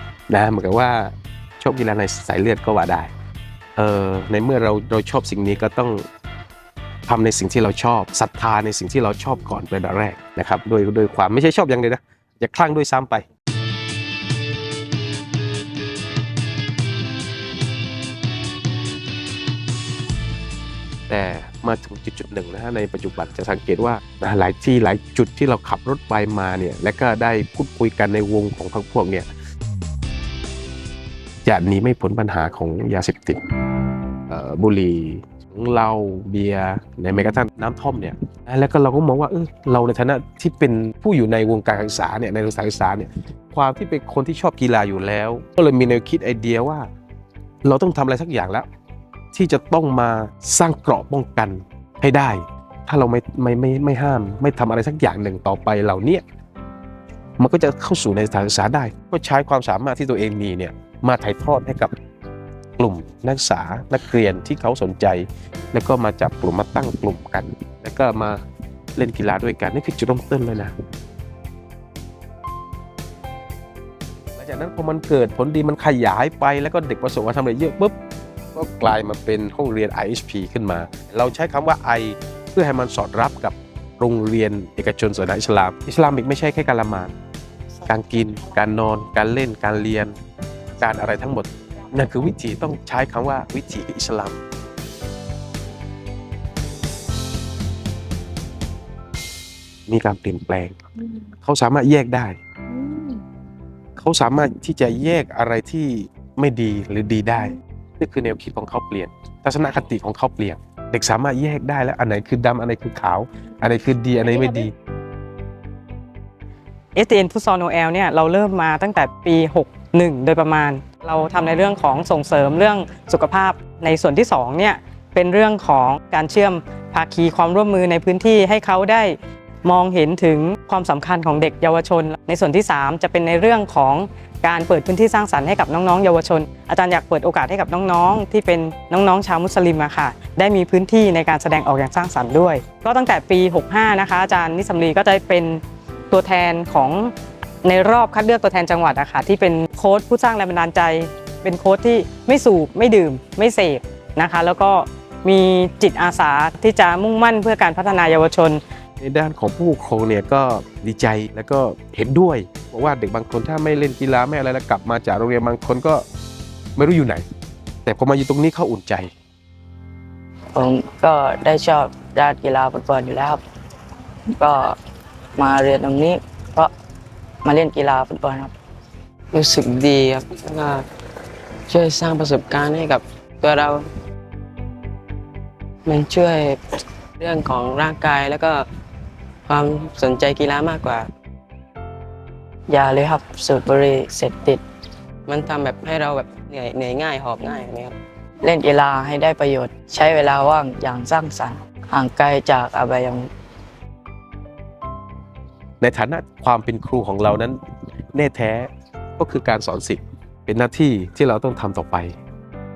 นะเหมือนกับว่าชอบกีฬาในสายเลือดก็ว่าได้เออในเมื่อเราเราชอบสิ่งนี้ก็ต้องทำในสิ่งที่เราชอบศรัทธาในสิ่งที่เราชอบก่อนเป็นอันดับแรกนะครับด้วยด้วยความไม่ใช่ชอบอย่างเดียวนะอย่าคลั่งด้วยซ้ำไป แต่มาถึงจุดจุดหนึ่งนะฮะในปัจจุบันจะสังเกตว่าหลายที่หลายจุดที่เราขับรถไปมาเนี่ยและก็ได้พูดคุยกันในวงของพักพวกเนี่ยจะหนีไม่พ้นปัญหาของยาเสพติดบุหรี่เหล้าเบียร์ในแม้กระทั่งน้ำท่อมเนี่ยแล้วก็เราก็มองว่าเออเราในฐานะที่เป็นผู้อยู่ในวงการศึกษาเนี่ยในสายศึกษาเนี่ยความที่เป็นคนที่ชอบกีฬาอยู่แล้ว ก็เลยมีแนวคิดไอเดียว่า เราต้องทำอะไรสักอย่างแล้ว ที่จะต้องมาสร้างเกราะป้องกันให้ได้ ถ้าเราไม่ไม่ไม่ไม่ห้าม ไม่ทำอะไรสักอย่างหนึ่งต่อไปเหล่านี้มันก็จะเข้าสู่ในสถานศึกษาได้ ก็ใช้ความสามารถที่ตัวเองมีเนี่ยมาถ่ายทอดให้กับกลุ่มนักศึกษานักเรียนที่เขาสนใจ แล้วก็มาจับกลุ่มมาตั้งกลุ่มกัน แล้วก็มาเล่นกีฬาด้วยกันนี่คือจุดเริ่มต้นเลยนะหลังจากนั้นพอมันเกิดผลดีมันขยายไปแล้วก็เด็กประสบความสำเร็จเยอะปุ๊บ ก็กลายมาเป็นห้องเรียน IHP ขึ้นมา เราใช้คำว่า I เพื่อให้มันสอดรับกับโรงเรียนเอกชนศาสนาอิสลาม อิสลามอีกไม่ใช่แค่การละหมาด การกิน การนอน การเล่น การเรียน การอะไรทั้งหมด นั่นคือวิถีต้องใช้คำว่าวิถีอิสลามมีการเปลี่ยนแปลง เขาสามารถแยกได้ เขาสามารถที่จะแยกอะไรที่ไม่ดีหรือดีได้ นี่คือแนวคิดของเขาเปลี่ยน ทัศนคติของเขาเปลี่ยน เด็กสามารถแยกได้แล้วอันไหนคือดำอันไหนคือขาว อันไหนคือดีอันไหนไม่ดี STN ฟุตซอลโนเอลเนี่ยเราเริ่มมาตั้งแต่ปี 61 โดยประมาณ เราทำในเรื่องของส่งเสริมเรื่องสุขภาพในส่วนที่2เนี่ยเป็นเรื่องของการเชื่อมภาคีความร่วมมือในพื้นที่ให้เขาได้ มองเห็นถึงความสำคัญของเด็กเยาวชน ในส่วนที่ 3 จะเป็นในเรื่องของการเปิดพื้นที่สร้างสรรค์ให้กับน้องๆ เยาวชน อาจารย์อยากเปิดโอกาสให้กับน้องๆ ที่เป็นน้องๆ ชาวมุสลิมอะค่ะ ได้มีพื้นที่ในการแสดงออกอย่างสร้างสรรค์ด้วย ก็ตั้งแต่ปี 65 นะคะ อาจารย์นิสำลีก็จะเป็นตัวแทนของในรอบคัดเลือกตัวแทนจังหวัดอะค่ะที่เป็นโค้ชผู้สร้างแรงบันดาลใจ เป็นโค้ชที่ไม่สูบไม่ดื่ม ไม่เสพนะคะ แล้วก็มีจิตอาสาที่จะมุ่งมั่นเพื่อการพัฒนาเยาวชน ในด้านของผู้ปกครองเนี่ยก็ดีใจแล้วก็เห็นด้วยบอกว่าเด็กบางคนถ้าไม่เล่นกีฬาไม่อะไรแล้วกลับมาจากโรงเรียนบางคนก็ไม่รู้อยู่ไหน แต่พอมาอยู่ตรงนี้เขาอุ่นใจผมก็ได้ชอบด้านกีฬาฟุตบอลอยู่แล้วครับ ก็มาเรียนตรงนี้ เพราะมาเล่นกีฬาฟุตบอลครับ รู้สึกดีครับแล้วก็ช่วยสร้างประสบการณ์ให้กับตัวเรา มันช่วยเรื่องของร่างกายแล้วก็ ความสนใจกีฬามากกว่า อย่าเลยครับสูบบุหรี่เสพติด มันทำแบบให้เราแบบเหนื่อยเหนื่อยง่ายหอบง่ายนี้ครับเล่นกีฬาให้ได้ประโยชน์ ใช้เวลาว่างอย่างสร้างสรรค์ห่างไกลจากอบายมุขในฐานะความเป็นครูของเรานั้น แน่แท้ก็คือการสอนสิทธิ์เป็นหน้าที่ที่เราต้องทำต่อไป